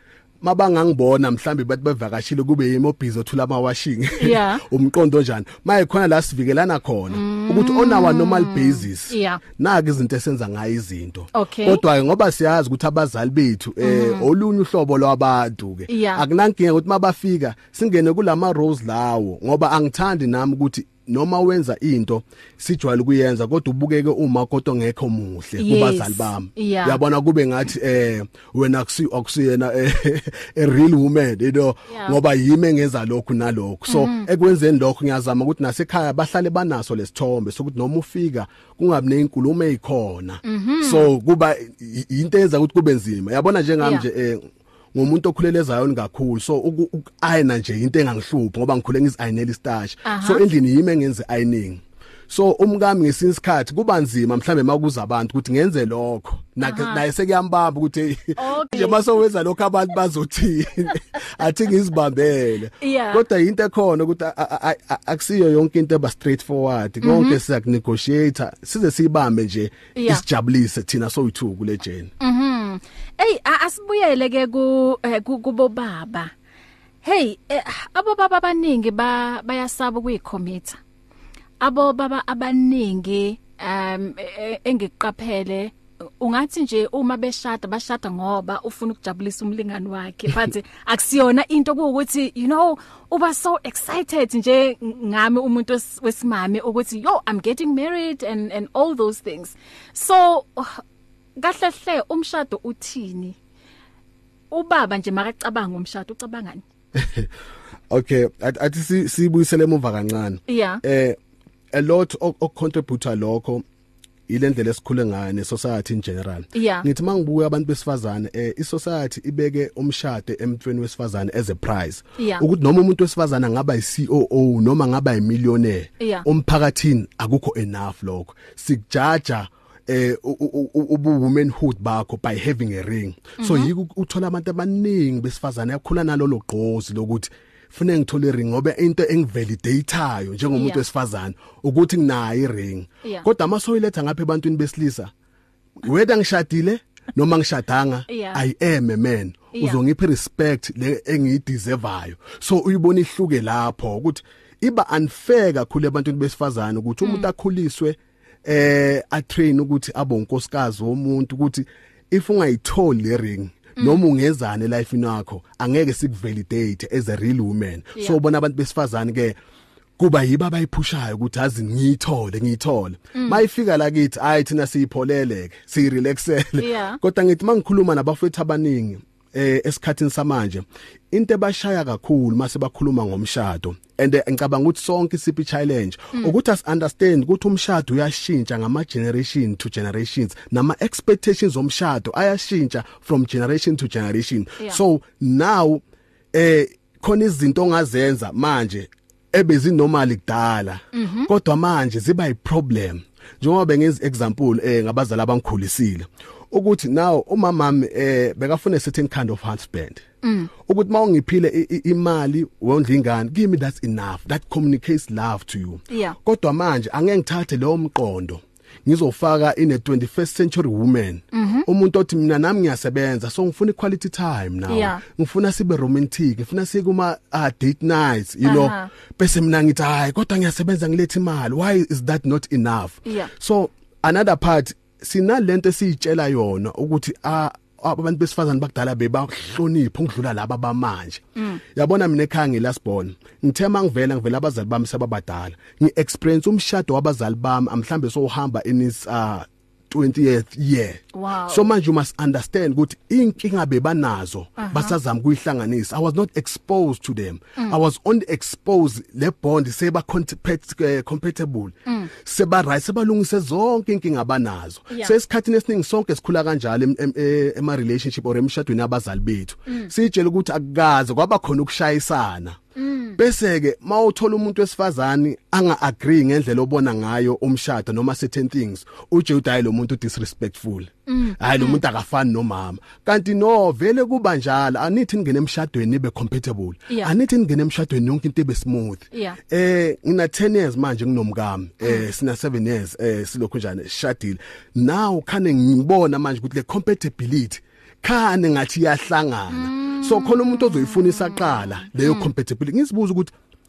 mabangangibona mhlambe bathi bevakashile kube yimi obhizi othula ama-washing Yeah. umqondo onjani maye khona la sivikelana khona ukuthi on our normal basis Mm. Yeah. naka izinto esenza ngayo izinto Okay. Mm. kodwa ke ngoba siyazi ukuthi abazali bethu eh olunye uhlobo lwabantu ke Yeah. akunankinga ukuthi mabafika singene kulama roles lawo ngoba angithandi nami ukuthi noma wenza into sijwayele ukuyenza kodwa ubukeke uma kodwa ngekho muhle Yes. kubazali bami Yeah. yabona kube ngathi eh wena akusi akusiyena eh, a real woman you know Yeah. ngoba yimi engenza lokhu nalokhu so ekwenzeni lokho ngiyazama ukuthi nasekhaya bahlale banaso lesithombe sokuthi noma ufika kungabi neyinkulumo ezikhona so kuba i- into eyenza ukuthi kube nzima yabona njengami Yeah. nje eh, ngomuntu okhulele ezayoni kakhulu so uku- uku-ayina nje into engangihluphi ngoba ngikhule ngizi-ayinela istashi Aha. so endlini yimi engenzi i-ayining so umkami ngesinye isikhathi kuba nzima mhlawumbe makuza abantu ukuthi ngenze lokho Aha. Na- naye sekuyambamba ukuthi hey, Okay. nje masowenza lokho abantu bazothini athi ngizibambele Yeah. kodwa into ekhona ukuthi a- a- a- a- akusiyo yonke into eba straightforward konke siya kunegotiator size siyibambe nje Mhm. Yeah. isijabulise thina soyithuku lejeni Mhm. Ey a- asibuyele ke ku eh, ku- kubo baba. Hey eh, abo baba abaningi ba bayasaba ukuyikhomitha. Abo baba abaningi um engiqaphele ungathi nje uma beshada bashada ngoba ufuna ukujabulisa umlingani wakhe but akusiyona into kuukuthi you know uba so excited nje ngami umuntu wes- wesimame ukuthi yo I'm getting married and and all those things so uh, kahle hle umshado uthini ubaba nje makacabanga umshado ucabangani okay athi athi si- siyibuyisele emuva kancane Yeah. eh a lot okucontributor lokho ilendlela esikhule ngayo ne society in general Yeah. ngithi mangibuya abantu besifazane eh i society ibeke umshado emthweni wesifazane as a prize Yeah. ukuthi noma umuntu wesifazane angaba yi COO noma angaba yi millionaire Yeah. umphakathini akukho enough lokho sikujaja eh u- u- u- ubu womanhood bakho by having a ring so Mhm. yiku uthola abantu abaningi besifazane yakhula nalolo gqozi lokuthi fune ngithole ring ngoba into engivalidateayo njengomuntu Yeah. wesifazane ukuthi nginayo iring Yeah. kodwa ama soyiletha ngapha ebantwini besilisa whether ngishadile noma ngishadanga Yeah. i am a man Yeah. uzongipha irespect le engiyideservayo so uyibona ihluke lapho ukuthi iba unfair kakhulu ebantwini besifazana ukuthi Mm. umuntu akhuliswe eh atrain ukuthi abe unkosikazi womuntu ukuthi if ungayitholi le ring Mm. noma ungezane life yakho angeke sikuvalidate as a real woman Yeah. so ubona abantu besifazana ke kuba yibo abayiphushayo ukuthi azi ngiyithole ngiyithole Mm. mayifika la kithi ayi thina siyipholeleke siyirelaxele Yeah. kodwa ngithi mangikhuluma nabafethu abaningi eh esikhathini samanje into ebashaya kakhulu mase bakhuluma ngomshado and eh, ngicabanga ukuthi sonke isiphi challenge ukuthi as understand ukuthi umshado uyashintsha ngama generation to generations nama expectations omshado ayashintsha from generation to generation Yeah. so now eh khona izinto ongazenza manje ebezinormal kudala kodwa manje ziba yiproblem njengoba bengiz example eh ngabazali abangikhulisile ukuthi now umamami eh bekafuna a certain kind of husband ukuthi mawungiphile i- i- imali wondla ingane give me that's enough that communicates love to you Yeah. kodwa manje angeke ngithathe lowo mqondo ngizofaka ine 21st century woman umuntu othi mina nami ngiyasebenza so ngifuna quality time Yeah. now ngifuna sibe romantic ngifuna siye kuma ah, date nights you know Aha. bese mina ngithi hayi kodwa ngiyasebenza ngilethe imali why is that not enough Yeah. so another part sinalento esiyitshela yona ukuthi a abantu besifazane bakudala bebahlonipha ukudlula laba bamanje Mm. yabona mina ekhaya ngilasibona ngithema ngivela ngivela abazali bami sababadala ngiexperience umshado wabazali bami amhlambe sohamba inis uh 20th year Wow. so manje you must understand ukuthi inkinga bebanazo basazama kuyihlanganisa i was not exposed to them Mm. i was only exposed le bond seba compet- eh, compatible seba right sebalungise zonke inkinga abanazo Mm. Yeah. sesikhathini esiningi sonke sikhula kanjalo em- em- eh, ema relationship or emshadweni abazali bethu Mm. sitshela ukuthi akukaze kwaba khona ukushayisana bese ke mawuthola umuntu wesifazane anga agree ngendlela obona ngayo umshado noma certain things uje udayi lo muntu disrespectful hayi lo muntu akafani nomama kanti no vele kuba njalo anithi ningene emshadweni nibe compatible Yeah. anithi ningene emshadweni yonke into ibe smooth Yeah. eh ngina 10 years manje nginomkami eh sina 7 years eh silokhu njani shadile now khane ngibona manje ukuthi le compatibility khane ngathi iyahlangana so khona umuntu ozoyifunisa qala leyo compatibility ngizibuza ukuthi